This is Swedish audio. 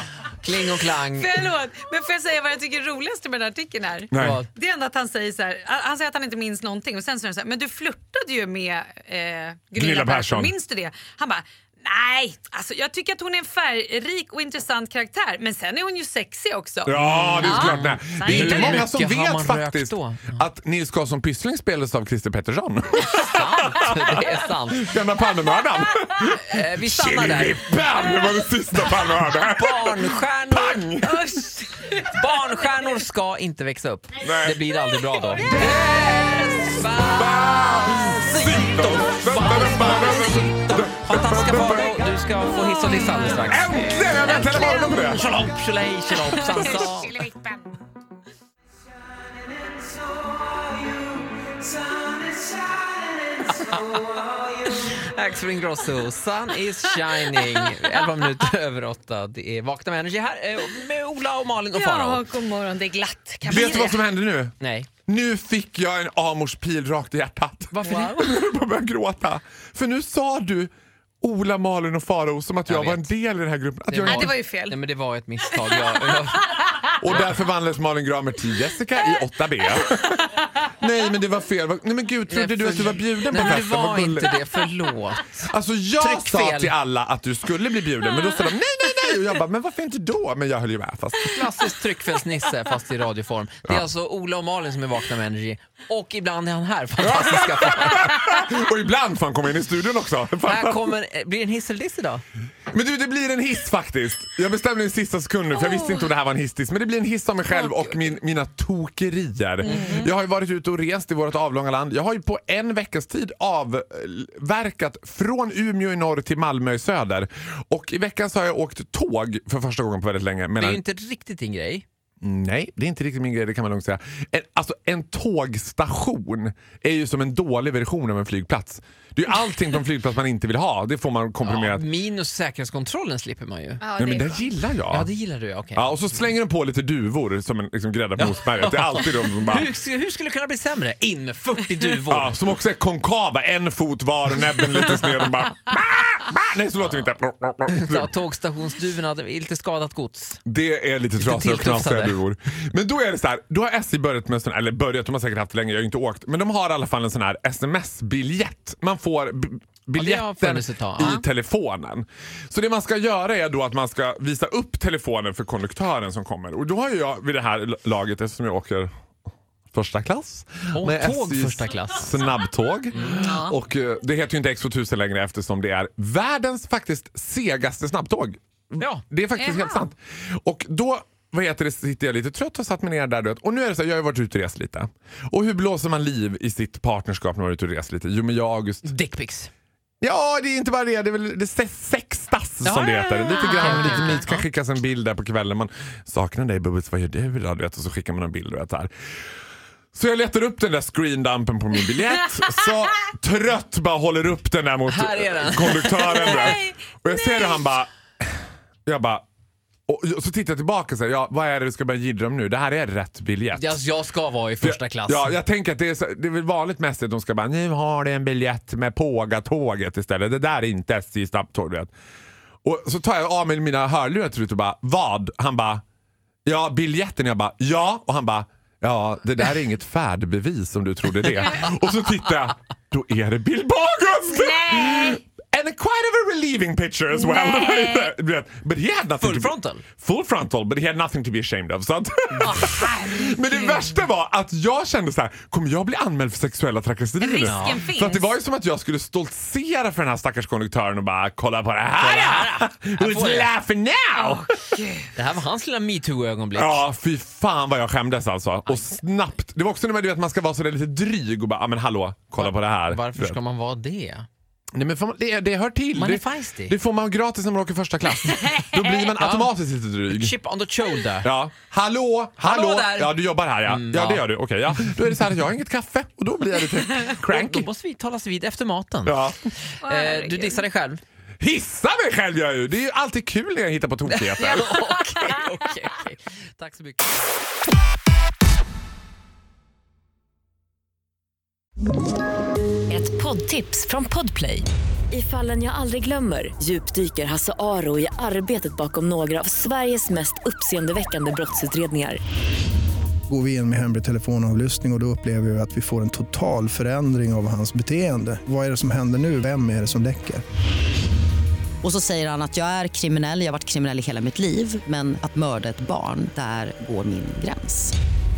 Kling och klang. Förlåt, men får jag säga vad jag tycker är roligast med den här artikeln här? Nej. Det är ändå att han säger så här, han han säger att han inte minns någonting och sen säger han så här, men du flörtade ju med eh, Gunilla, Gunilla Persson. Persson. minns du det? Han bara, nej, alltså jag tycker att hon är en färgrik och intressant karaktär men sen är hon ju sexig också. Ja, det är Ja. såklart. Nej. Det är inte Hur många som Ah. mycket har vet man rökt faktiskt då? att Nils Karlsson Pyssling spelades av Christer Pettersson. Det är sant. Gamla Palmemördaren. Eh, Vi stannar där. Bam! Det var det sista Palme hörde. Barnstjärnor, Usch. barnstjärnor ska inte växa upp. Nej. Det blir aldrig bra då. Fantastiska Farao, du ska få hiss och diss alldeles strax. Äntligen! Jag väntade bara på det. Tjolahopp, tjolahej, tjolahopp, sansa. Axel Ingrosso, Sun is shining. 11 minuter över åtta. Det är Vakna med Energy här eh, med Ola och Malin och Ja, Farao. god morgon, det är glatt. Kan Vet du vad som hände nu? Nej. Nu fick jag en Amors pil rakt i hjärtat. Varför Wow. det? Jag började gråta. För nu sa du Ola, Malin och Farao som att jag, Jag var en vet. del i den här gruppen. Att jag Nej, inte- det var ju fel. Nej, men det var ett misstag. Jag, jag, Och där förvandlades Malin Gramer till Jessica i 8B. Nej men det var fel. Nej men gud, trodde du att du var bjuden Nej, på men det festen? Vad var gulligt. inte det. Förlåt. Alltså jag Tryckfel. sa till alla att du skulle bli bjuden men då sa de nej, nej, nej. Och jag bara, men varför inte då? Men jag höll ju med fast. Klassisk tryckfelsnisse fast i radioform. Det är alltså Ola och Malin som är Vakna med Energy och ibland är han här. Fantastiska fan. Och ibland får han komma in i studion också. Här kommer, eh, blir det en hiss eller diss idag? Men du, det blir en hiss faktiskt. Jag bestämde i sista sekund nu för jag visste inte om det här var en hiss Men det blir en hiss av mig själv och min, mina tokerier. Mm. Jag har ju varit ute och rest i vårt avlånga land. Jag har ju på en veckas tid avverkat från Umeå i norr till Malmö i söder. Och i veckan så har jag åkt tåg för första gången på väldigt länge. Det är Medan... ju inte riktigt din grej. Nej, det är inte riktigt min grej, det kan man lugnt säga. En, alltså en tågstation är ju som en dålig version av en flygplats. Det är ju allting på en flygplats man inte vill ha. Det får man komprimerat. Minus säkerhetskontrollen slipper man ju. Ja, Nej, men det är den bra. gillar jag. Ja, det gillar du ja, okej. Ja, och så slänger de på lite duvor som en liksom, grädda på mosberget. Det är alltid de som bara... Hur, sk- hur skulle det kunna bli sämre? In med 40 duvor. Ja, som också är konkava, en fot var och näbben lite sned. Och bara, "Bah, bah." Nej, så låter det Ja, inte. tågstationsduvorna hade lite skadat gods. Det är lite trasiga och tilltufsade. knasiga duvor. Men då är det så här, då har SJ börjat med sån eller börjat, de har säkert haft det länge, jag har ju inte åkt. Men de har i alla fall en sån här sms-biljett. Man får b- har biljetten funnits ett tag, ja. i telefonen. Så det man ska göra är då att man ska visa upp telefonen för konduktören som kommer. Och då har ju jag vid det här laget, eftersom jag åker första klass. Åh, med tåg SJs första klass. Mm, Snabbtåg. Och eh, det heter ju inte X2000 längre eftersom det är världens faktiskt segaste snabbtåg. Ja. Det är faktiskt helt Jaha. sant. Och då vad heter det, sitter jag lite trött och satt mig ner där. du vet. Och nu är det så här, jag har ju varit ute och rest lite. Och hur blåser man liv i sitt partnerskap när man är ute och reser lite? Jo men jag och August. Dickpics. Ja, det är inte bara det. Det är väl det se- sextas som det heter. Lite grann, lite mys. Kan skickas en bild där på kvällen. Man saknar dig Bubbis, vad gör du idag? Du vet, och så skickar man en bild. Du vet, så här. Så jag letar upp den där screendumpen på min biljett. Så trött bara håller upp den där mot Här är den. konduktören. där. Nej, Och jag ser hur han bara... Jag bara... Och och så tittar jag tillbaka och säger, ja, vad är det du ska börja jiddra om nu? Det här är rätt biljett. Jag, alltså, jag ska vara i första klass. Ja, jag tänker att det är, så, det är väl vanligt mest att de ska bara nu har du en biljett med Pågatåget istället. Det där är inte SJ snabbtåg du vet. Och så tar jag av mig mina hörlurar till slut och bara vad? Han bara ja biljetten. Jag bara ja och han bara ja det där är inget färdbevis om du trodde det. och så tittar jag då är det Bill Bagus! Nej! And a quite of a relieving picture as well. Nej. Du vet, but he had nothing Full to be- frontal? Full frontal, but he had nothing to be ashamed of. Så att herregud. Men det värsta var att jag kände så här, kommer jag bli anmäld för sexuella trakasserier nu? Risken Ja. finns. För att det var ju som att jag skulle stoltsera för den här stackars konduktören och bara kolla på det här! Oh, ja! får Who's jag. laughing now? Det här var hans lilla metoo-ögonblick. Ja, fy fan vad jag skämdes alltså. Och snabbt. Det var också när man, du vet, man ska vara så där lite dryg och bara, ah, men hallå, kolla på det här. Varför ska man vara det? Nej, men får man, det, det hör till. Man är det, feisty. det får man gratis när man åker första klass. Då blir man automatiskt lite dryg. Chip on the shoulder. Ja. Hallå, hallå! Hallå där. Ja, du jobbar här ja. ja, det gör du. Okej, ja. Då är det så här att jag har inget kaffe och då blir jag lite Då cranky. måste vi talas vid efter maten. Ja. Åh, Eh, du herregud. dissar dig själv. Hissa mig själv gör jag ju! Det är ju alltid kul när jag hittar på tokigheter. Okej, okej, okej. Tack så mycket. Ett poddtips från Podplay. I fallen jag aldrig glömmer djupdyker Hasse Aro i arbetet bakom några av Sveriges mest uppseendeväckande brottsutredningar. går vi in med hemlig telefonavlyssning och, och då upplever vi att vi får en total förändring av hans beteende. Vad är det som händer nu? Vem är det som läcker? Och så säger han att jag är kriminell, jag har varit kriminell i hela mitt liv men att mörda ett barn, där går min gräns.